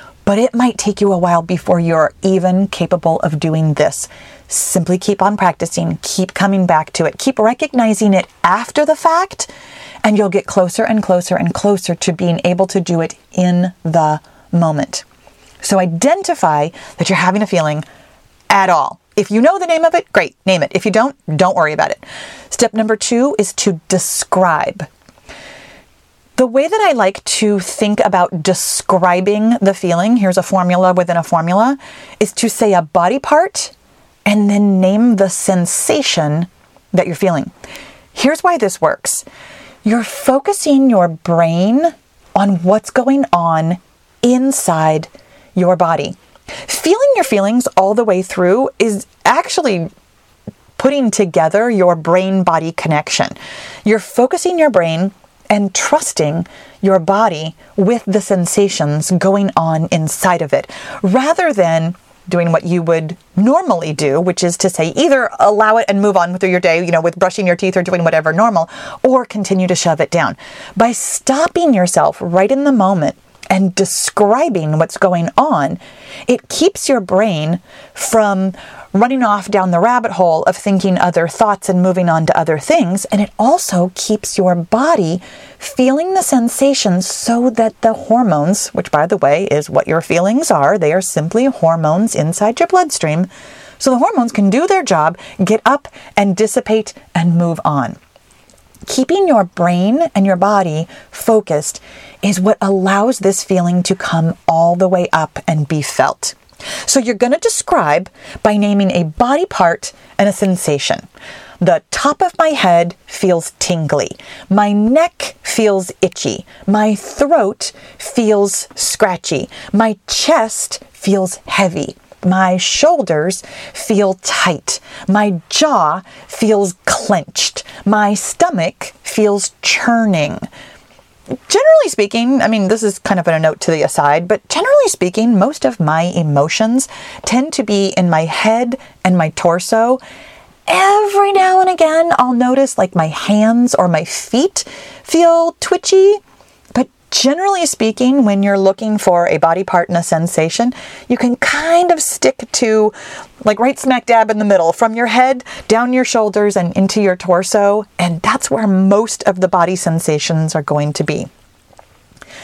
but it might take you a while before you're even capable of doing this. Simply keep on practicing, keep coming back to it, keep recognizing it after the fact, and you'll get closer and closer and closer to being able to do it in the moment. So identify that you're having a feeling at all. If you know the name of it, great, name it. If you don't, don't worry about it. Step number two is to describe. The way that I like to think about describing the feeling, here's a formula within a formula, is to say a body part and then name the sensation that you're feeling. Here's why this works you're focusing your brain on what's going on inside your body. Feeling your feelings all the way through is actually putting together your brain body connection. You're focusing your brain and trusting your body with the sensations going on inside of it rather than doing what you would normally do, which is to say either allow it and move on through your day, you know, with brushing your teeth or doing whatever normal, or continue to shove it down. By stopping yourself right in the moment and describing what's going on, it keeps your brain from running off down the rabbit hole of thinking other thoughts and moving on to other things. And it also keeps your body feeling the sensations so that the hormones, which by the way is what your feelings are, they are simply hormones inside your bloodstream. So the hormones can do their job, get up and dissipate and move on. Keeping your brain and your body focused is what allows this feeling to come all the way up and be felt. So you're going to describe by naming a body part and a sensation. The top of my head feels tingly. My neck feels itchy. My throat feels scratchy. My chest feels heavy. My shoulders feel tight. My jaw feels clenched. My stomach feels churning. Generally speaking, I mean, this is kind of a note to the aside, but generally speaking, most of my emotions tend to be in my head and my torso. Every now and again, I'll notice like my hands or my feet feel twitchy generally speaking, when you're looking for a body part and a sensation, you can kind of stick to like right smack dab in the middle from your head down your shoulders and into your torso. And that's where most of the body sensations are going to be.